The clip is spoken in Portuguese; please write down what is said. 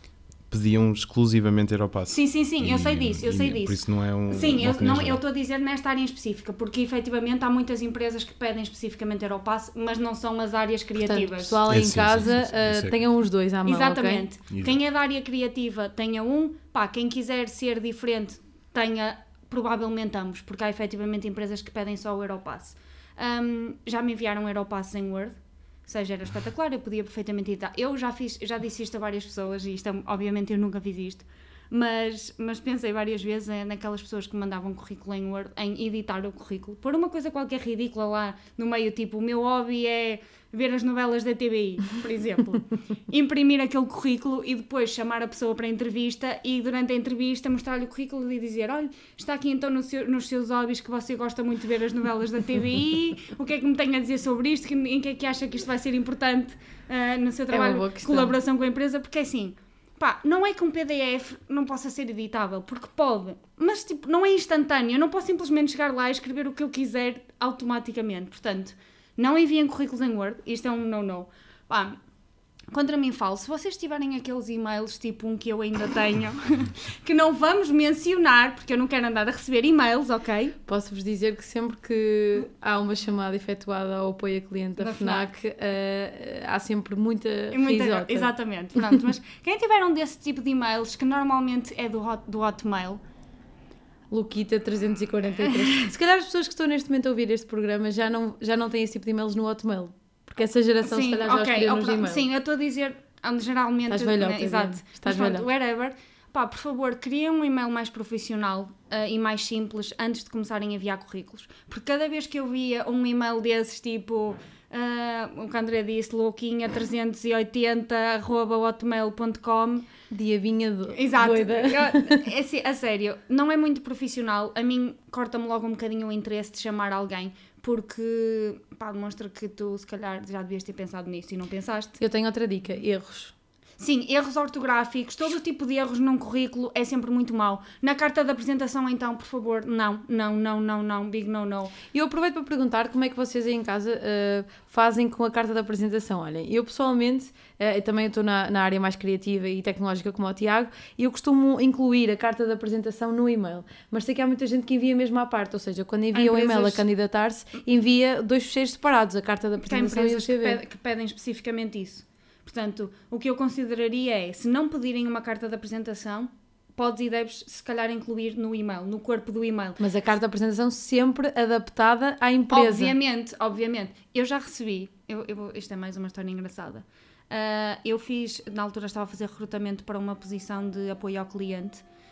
pediam exclusivamente Europass. Sim, sim, sim, eu E- sei disso, eu e sei Por disso. isso não é um. Sim, eu, não, eu estou a dizer nesta área em específica, porque efetivamente há muitas empresas que pedem especificamente Europass, mas não são as áreas Portanto, criativas. pessoal É, em sim, casa, sim, sim, é tenham os dois à mão, Exatamente. ok? Quem é da área criativa tenha um, pá, quem quiser ser diferente tenha provavelmente ambos, porque há efetivamente empresas que pedem só o Europass. Ahm, já me enviaram Europass em Word, ou seja, era espetacular, eu podia perfeitamente editar. Eu já fiz, já disse isto a várias pessoas e isto, é- obviamente eu nunca fiz isto, mas, mas pensei várias vezes eh, naquelas pessoas que mandavam currículo em Word, em editar o currículo, pôr uma coisa qualquer ridícula lá no meio, tipo, o meu hobby é ver as novelas da TBI, por exemplo. Imprimir aquele currículo e depois chamar a pessoa para a entrevista e durante a entrevista mostrar-lhe o currículo e dizer: Olha, está aqui então no seu- nos seus hobbies que você gosta muito de ver as novelas da TBI, o que é que me tem a dizer sobre isto, em que é que acha que isto vai ser importante ah, no seu uma trabalho, questão. colaboração com a empresa, porque é assim. Pá, não é que um PDF não possa ser editável, porque pode, mas tipo, não é instantâneo. Eu não posso simplesmente chegar lá e escrever o que eu quiser automaticamente. Portanto, não enviem currículos em Word, isto é um no-no. Pá, contra mim falo, se vocês tiverem aqueles e-mails, tipo um que eu ainda tenho, que não vamos mencionar, porque eu não quero andar a receber e-mails, ok? Posso-vos dizer que sempre que há uma chamada efetuada ao apoio a cliente da, Da FNAC, eh, há sempre muita, muita- risota. exatamente, pronto. Mas quem tiver um desse tipo de e-mails, que normalmente é do, hot, do Hotmail, Luquita 343. Se calhar as pessoas que estão neste momento a ouvir este programa já não, já não têm esse tipo de e-mails no Hotmail. Porque essa geração se sim, calhar já ok, escolheu nos e-mails. sim, eu estou a dizer, geralmente, Estás velhota, né, exato, estás mas pronto, wherever, pá, por favor, criem um e-mail mais profissional ah, e mais simples antes de começarem a enviar currículos, porque cada vez que eu via um e-mail desses, tipo, ah, o que a André disse, louquinha380 arroba hotmail.com, Diabinha do... Exato. doida. É assim, a sério, não é muito profissional. A mim corta-me logo um bocadinho o interesse de chamar alguém, porque pá, demonstra que tu se calhar já devias ter pensado nisso e não pensaste. Eu tenho outra dica, erros. Sim, erros ortográficos, todo o tipo de erros num currículo é sempre muito mau. Na carta de apresentação, então, por favor, não, não, não, não, não, big no, no. E eu aproveito para perguntar como é que vocês aí em casa eh, fazem com a carta da apresentação. Olhem, eu pessoalmente, eu também estou na, na área mais criativa e tecnológica como o Tiago, e eu costumo incluir a carta da apresentação no e-mail. Mas sei que há muita gente que envia mesmo à parte, ou seja, quando envia o e-mail a candidatar-se, envia dois fecheiros separados, a carta há apresentação e o que, CV. que pedem especificamente isso. Portanto, o que eu consideraria é, se não pedirem uma carta de apresentação, podes e deves, se calhar, incluir no e-mail, no corpo do e-mail. Mas a carta da apresentação sempre adaptada à empresa. Obviamente, obviamente. Eu já recebi, eu, eu isto é mais uma história engraçada. Ah, eu fiz, na altura estava a fazer recrutamento para uma posição de apoio ao cliente